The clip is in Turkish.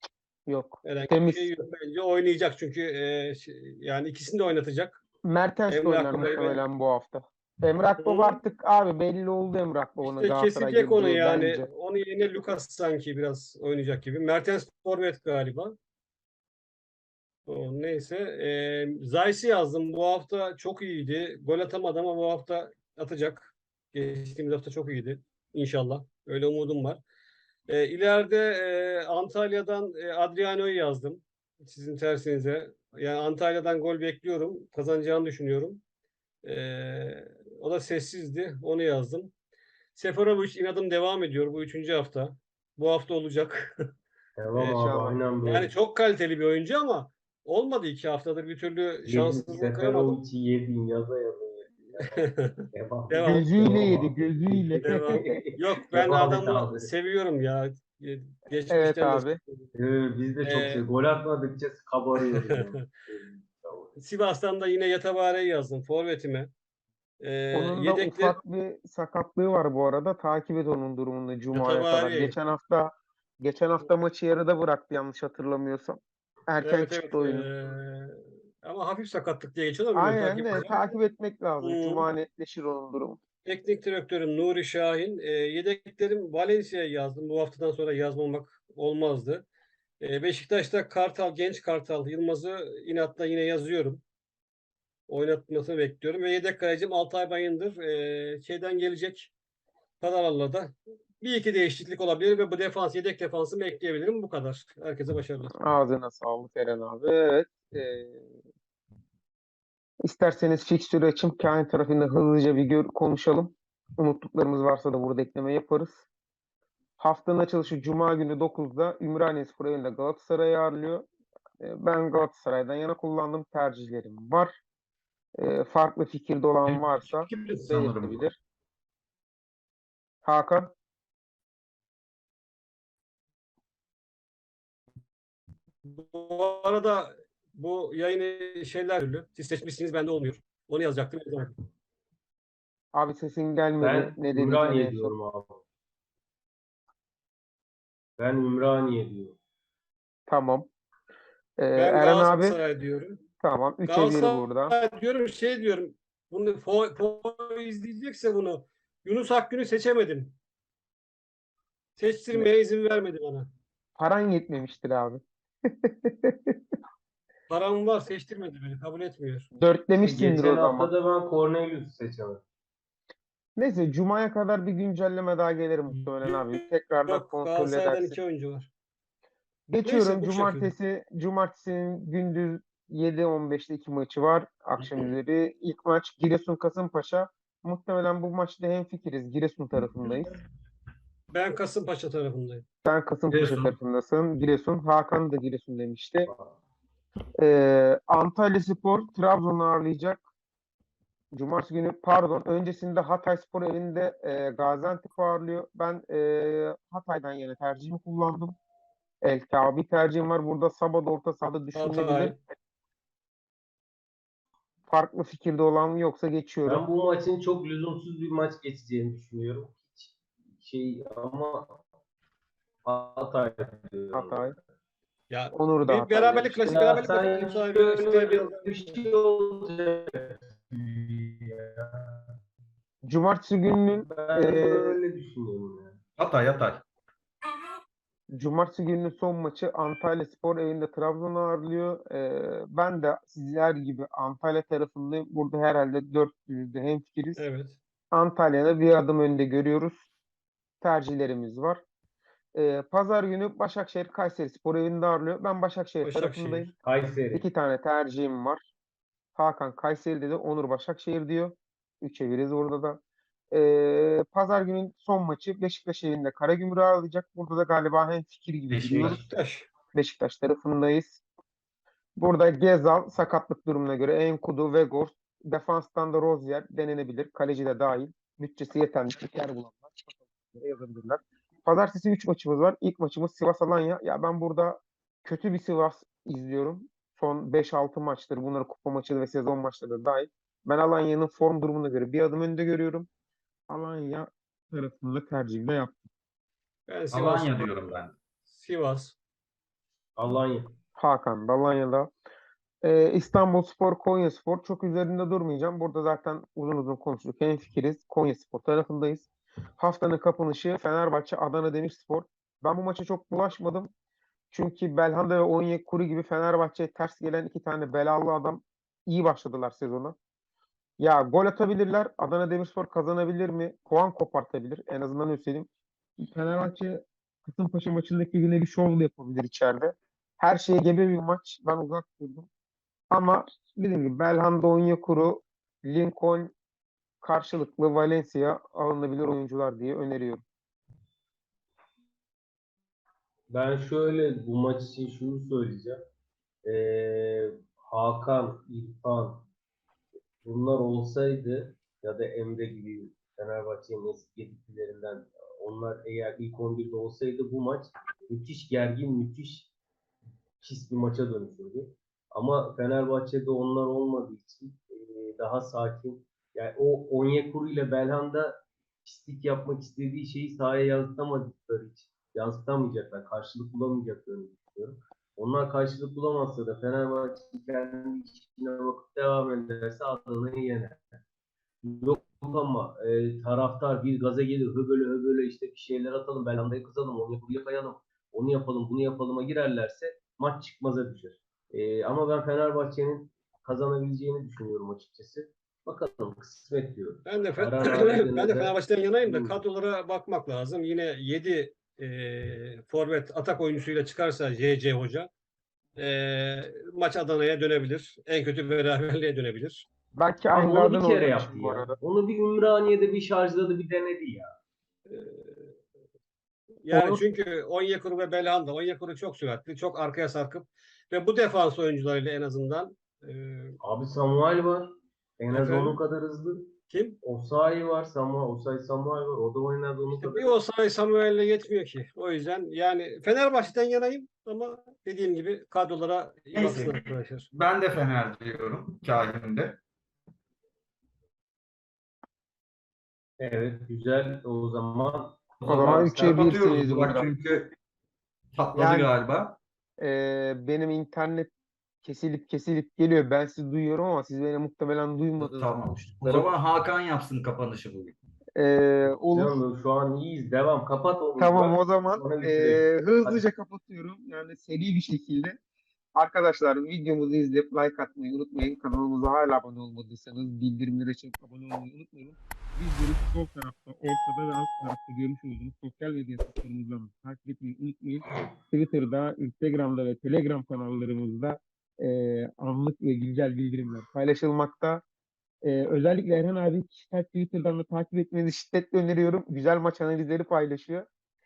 Yok. Herhangi Temiz. bir şey yok. Bence oynayacak çünkü eee, şey- yani ikisini de oynatacak. Mertens de oynar Baba'yı ben- muhtemelen bu hafta. Emrah Baba artık abi belli oldu Emrah Baba'nın İşte Galatasaray kesecek onu girdiği yani. bence. Onu yine Lucas sanki biraz oynayacak gibi. Mertens forvet galiba. O, neyse. Eee Zayt'i yazdım. Bu hafta çok iyiydi. Gol atamadı ama bu hafta atacak. Geçtiğimiz hafta çok iyiydi. İnşallah. Öyle umudum var. Eee ileride eee, Antalya'dan eee, Adriano'yu yazdım. Sizin tersinize. Yani Antalya'dan gol bekliyorum. Kazanacağını düşünüyorum. Eee, o da sessizdi. Onu yazdım. Seferovic inadım devam ediyor. Bu üçüncü hafta. Bu hafta olacak. Tamam Evet, abi aynen böyle. Yani çok kaliteli bir oyuncu ama olmadı iki haftadır bir türlü şanssızlık kıramadım. Seferovic'i yedin yaza yaza. Devam. Devam. Gözüyle Devam. yedi gözüyle. Devam. Yok ben Devam adamı abi. seviyorum ya. Ge- Geçmişten Evet abi. Ee, biz de çok Ee, şey. Gol atmadıkça kabarıyoruz. yani. Sivas'tan da yine Yatabare'yi yazdım forvetime. Ee, Onun da yedekler ufak bir sakatlığı var bu arada. Takip et onun durumunu Cuma'ya kadar. Geçen hafta geçen hafta maçı yarıda bıraktı yanlış hatırlamıyorsam. Erken evet, çıktı evet, oyunu. ee, ama hafif sakatlık diye geçiyor ama Aynen takip de takip etmek lazım. Hmm. Cuma netleşir onun durumu. Teknik direktörüm Nuri Şahin. E, yedeklerim Valencia'yı yazdım. Bu haftadan sonra yazmamak olmazdı. E, Beşiktaş'ta Kartal, genç Kartal Yılmaz'ı inatla yine yazıyorum. Oynatmasını bekliyorum. Ve yedek kalecim Altay Bayındır. E, şeyden gelecek paralarla da bir iki değişiklik olabilir ve bu defans yedek defansımı ekleyebilirim. Bu kadar. Herkese başarılar. Ağzına sağlık Eren abi. Evet. eee, isterseniz fikstürü açıp kendi tarafında hızlıca bir gör, konuşalım. Unuttuklarımız varsa da burada ekleme yaparız. Haftanın açılışı Cuma günü 9'da Ümraniyespor evinde Galatasaray'ı ağırlıyor. Eee, Ben Galatasaray'dan yana kullandığım tercihlerim var. Eee, farklı fikirde olan varsa belirtebilir. Hakan? Bu arada bu yayını şeyler türlü. Siz seçmişsiniz bende olmuyor. Onu yazacaktım. Abi sesin gelmedi. Ben ne dediğini Ümraniye diyorum abi. Ben Ümraniye diyorum. Tamam. Eee, Ben Eren abi diyorum. tamam. 3'e 1 Galatasaray burada. diyorum şey diyorum. Bunu fo, fo izleyecekse bunu Yunus Akgün'ü seçemedim. Seçtirmeye izin vermedi bana. Paran yetmemiştir abi. Param var seçtirmedi beni. Kabul etmiyor. Dörtlemişsindir Geçen o zaman. hafta da ben Cornelius'u seçemedim. Neyse Cuma'ya kadar bir güncelleme daha gelir muhtemelen abi. Tekrardan Yok kontrol Galatasaray'dan edersin. iki oyuncu var. Geçiyorum. Neyse, bu şekilde. Cumartesi, cumartesinin gündüz 7-15'te iki maçı var. Akşam üzeri. İlk maç Giresun Kasımpaşa. Muhtemelen bu maçta hemfikiriz. Giresun tarafındayız. Ben Kasımpaşa tarafındayım. Sen Kasımpaşa Giresun. tarafındasın. Giresun. Hakan da Giresun demişti. Ee, Antalya Spor Trabzon'u ağırlayacak. Cumartesi günü pardon öncesinde Hatay Spor evinde e, Gaziantep ağırlıyor. Ben e, Hatay'dan yana tercihimi kullandım. El Kabi tercihim var. Burada Sabah orta sahada düşünülebilir. Hatay. Farklı fikirde olan yoksa geçiyorum. Ben bu maçın çok lüzumsuz bir maç geçeceğini düşünüyorum. Hiç şey ama Hatay diyorum. Hatay. Ya Onur da bir beraberlik klasik Ya beraberlik isteyebiliyor. bir şey olacak. Cumartesi gününün Ben Ee, öyle düşünüyorum. ya. Hatay Hatay. Cumartesi gününün son maçı Antalya Spor evinde Trabzon'u ağırlıyor. Ee, ben de sizler gibi Antalya tarafındayım. Burada herhalde 400'de hemfikiriz. Evet. Antalya'da bir adım önde görüyoruz. Tercihlerimiz var. Ee, Pazar günü Başakşehir Kayseri Spor evinde ağırlıyor. Ben Başakşehir, Başakşehir. tarafındayım. Kayseri. İki tane tercihim var. Hakan Kayseri dedi. Onur Başakşehir diyor. Üçe biriz burada da. Ee, Pazar günün son maçı Beşiktaş evinde Karagümrük'ü ağırlayacak. Burada da galiba hem fikir gibi Beşiktaş. Beşiktaş. Tarafındayız. Burada Gezal sakatlık durumuna göre Enkudu, Vegors, defanstan da Rozier denenebilir. Kaleci de dahil. Bütçesi yeten yer bulanlar. yazabilirler. Pazartesi 3 maçımız var. İlk maçımız Sivas Alanya. Ya ben burada kötü bir Sivas izliyorum. Son 5-6 maçtır. Bunları kupa maçı ve sezon maçları da dahil. Ben Alanya'nın form durumuna göre bir adım önde görüyorum. Alanya tarafında tercihimde yaptım. Ben Sivas. Alanya diyorum ben. Sivas. Alanya. Hakan da Alanya'da. Ee, İstanbulspor, Konyaspor çok üzerinde durmayacağım. Burada zaten uzun uzun konuştuk. Hemfikiriz. Konyaspor tarafındayız. Haftanın kapanışı Fenerbahçe, Adana Demirspor. Ben bu maça çok bulaşmadım. Çünkü Belhanda ve Onyekuru gibi Fenerbahçe'ye ters gelen iki tane belalı adam iyi başladılar sezona. Ya gol atabilirler. Adana Demirspor kazanabilir mi? Puan kopartabilir. En azından söyleyeyim. Fenerbahçe Kasımpaşa maçındaki yine bir şov yapabilir içeride. Her şeye gebe bir maç. Ben uzak durdum. Ama dediğim gibi Belhanda, Onyekuru, Lincoln karşılıklı Valencia alınabilir oyuncular diye öneriyorum. Ben şöyle bu maç için şunu söyleyeceğim. Ee, Hakan, İrfan bunlar olsaydı ya da Emre gibi Fenerbahçe'nin eski yediklerinden onlar eğer ilk 11'de olsaydı bu maç müthiş gergin, müthiş pis bir maça dönüşürdü. Ama Fenerbahçe'de onlar olmadığı için e, daha sakin. Yani o Onyekuru ile Belhanda pislik yapmak istediği şeyi sahaya yansıtamadıkları için yansıtamayacaklar, karşılık bulamayacaklarını düşünüyorum. Onlar karşılık bulamazsa da Fenerbahçe kendi işine bakıp devam ederse Adana'yı yener. Yok ama e, taraftar bir gaza gelir, höböle höböle işte bir şeyler atalım, Belhanda'yı kızalım, onu buraya kayalım, onu yapalım, bunu yapalıma girerlerse maç çıkmaza düşer. E, ama ben Fenerbahçe'nin kazanabileceğini düşünüyorum açıkçası. Bakalım kısmet diyor. Ben de Fe- Karar ben de Fenerbahçe'den yanayım da Hmm. kadrolara bakmak lazım. Yine 7 e, forvet atak oyuncusuyla çıkarsa JC Hoca e, maç Adana'ya dönebilir. En kötü beraberliğe dönebilir. Belki Ama onu bir kere yaptı ya. arada. Onu bir Ümraniye'de bir şarjladı bir denedi ya. E, yani Olur. çünkü Onyekuru ve Belhanda. Onyekuru çok süratli, çok arkaya sarkıp ve bu defans oyuncularıyla en azından e, Abi Samuel var. En az Efendim? onun kadar hızlı. kim? Osayi var. Samuel, Osayi Samuel var. O da oynadı onun İşte kadar. bir Osayi Samuel'le yetmiyor ki. O yüzden yani Fenerbahçe'den yanayım ama dediğim gibi kadrolara iyi Neyse. arkadaşlar. Ben de Fener diyorum kahinde. Evet güzel. O zaman O zaman zaman üçe bir kapatıyoruz seyiz Burak burada. çünkü patladı Yani- galiba. Ee, benim internet kesilip kesilip geliyor. Ben sizi duyuyorum ama siz beni muhtemelen duymadınız. Tamam. O zaman Hakan yapsın kapanışı bugün. Ee, olur. Canım, şu an iyiyiz. Devam. Kapat onu. Tamam o zaman bitirelim. hızlıca kapatıyorum. Yani seri bir şekilde. Arkadaşlar videomuzu izleyip like atmayı unutmayın. Kanalımıza hala abone olmadıysanız bildirimleri açıp abone olmayı unutmayın. Bizleri sol tarafta, ortada ve alt tarafta görmüş olduğunuz sosyal medya hesaplarımızdan takip etmeyi unutmayın. Twitter'da, Instagram'da ve Telegram kanallarımızda eee, anlık ve güncel bildirimler paylaşılmakta. Eee, özellikle Erhan abi kişisel Twitter'dan da takip etmenizi şiddetle öneriyorum. Güzel maç analizleri paylaşıyor.